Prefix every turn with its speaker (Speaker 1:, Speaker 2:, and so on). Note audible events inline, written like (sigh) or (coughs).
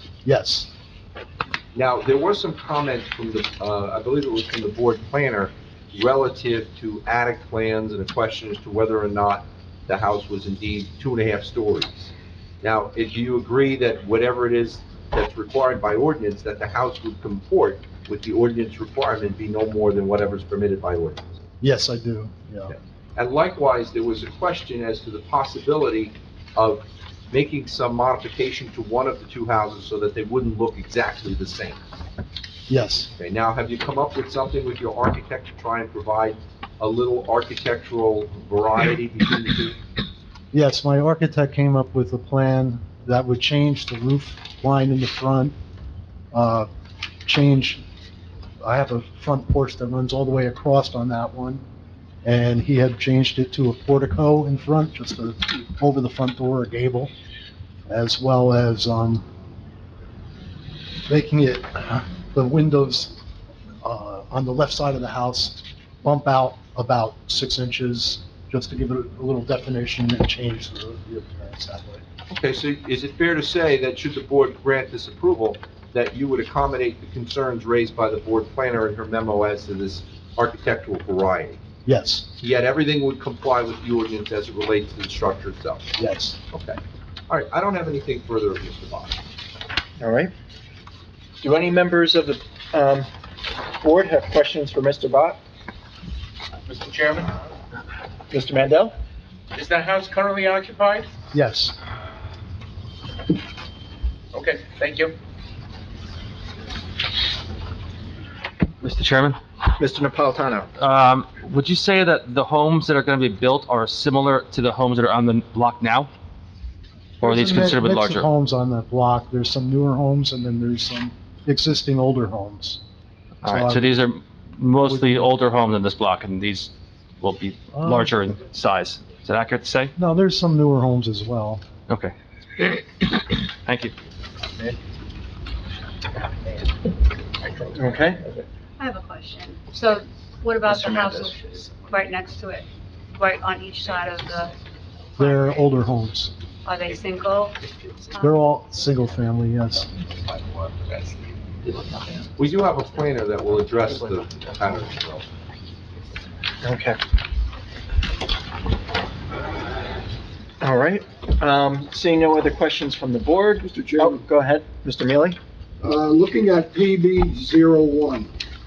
Speaker 1: Yes,
Speaker 2: Now, there were some comments from the, uh, I believe it was from the board planner relative to attic plans and a question as to whether or not the house was indeed two and a half stories. Now, if you agree that whatever it is that's required by ordinance, that the house would comport with the ordinance requirement be no more than whatever's permitted by ordinance?
Speaker 1: yes, I do, yeah.
Speaker 2: And likewise, there was a question as to the possibility of making some modification to one of the two houses so that they wouldn't look exactly the same.
Speaker 1: Yes,
Speaker 2: Okay, now have you come up with something with your architect to try and provide a little architectural variety between the two?
Speaker 1: yes, my architect came up with a plan that would change the roof line in the front, uh, change, I have a front porch that runs all the way across on that one, and he had changed it to a portico in front, just a, over the front door, a gable, as well as, um, making it, the windows, uh, on the left side of the house bump out about six inches, just to give it a little definition and change the the appearance that way.
Speaker 2: Okay, so is it fair to say that should the board grant this approval, that you would accommodate the concerns raised by the board planner in her memo as to this architectural variety?
Speaker 1: Yes,
Speaker 2: Yet everything would comply with the ordinance as it relates to the structure itself?
Speaker 1: yes.
Speaker 2: Okay. All right, I don't have anything further of Mr. Bott.
Speaker 3: All right. Do any members of the um, board have questions for Mr. Bott?
Speaker 4: Mr. Chairman,
Speaker 3: Mr. Mandel?
Speaker 4: is that house currently occupied?
Speaker 1: Yes.
Speaker 4: Okay, thank you.
Speaker 5: Mr. Chairman,
Speaker 3: Mr. Napolitano?
Speaker 5: um, would you say that the homes that are going to be built are similar to the homes that are on the block now? Or are these
Speaker 1: There's mi-
Speaker 5: considered a bit
Speaker 1: mix of
Speaker 5: larger?
Speaker 1: homes on that block. There's some newer homes and then there's some existing older homes.
Speaker 5: All right, so these are mostly older homes in this block, and these will be
Speaker 1: Um,
Speaker 5: larger in size. Is that accurate to say?
Speaker 1: No, there's some newer homes as well. (coughs)
Speaker 5: Okay. Thank you.
Speaker 3: Okay.
Speaker 6: I have a question. So what about
Speaker 3: Mr.
Speaker 6: the
Speaker 3: Mendez.
Speaker 6: houses right next to it, right on each side of the?
Speaker 1: They're older homes.
Speaker 6: Are they single?
Speaker 1: They're all single family, yes.
Speaker 2: We do have a planner that will address the pattern.
Speaker 3: Okay. All right. Um, Seeing no other questions from the board? Oh, Mr. Chairman? Go ahead, Mr. Mealy.
Speaker 7: Uh, looking at PB zero one,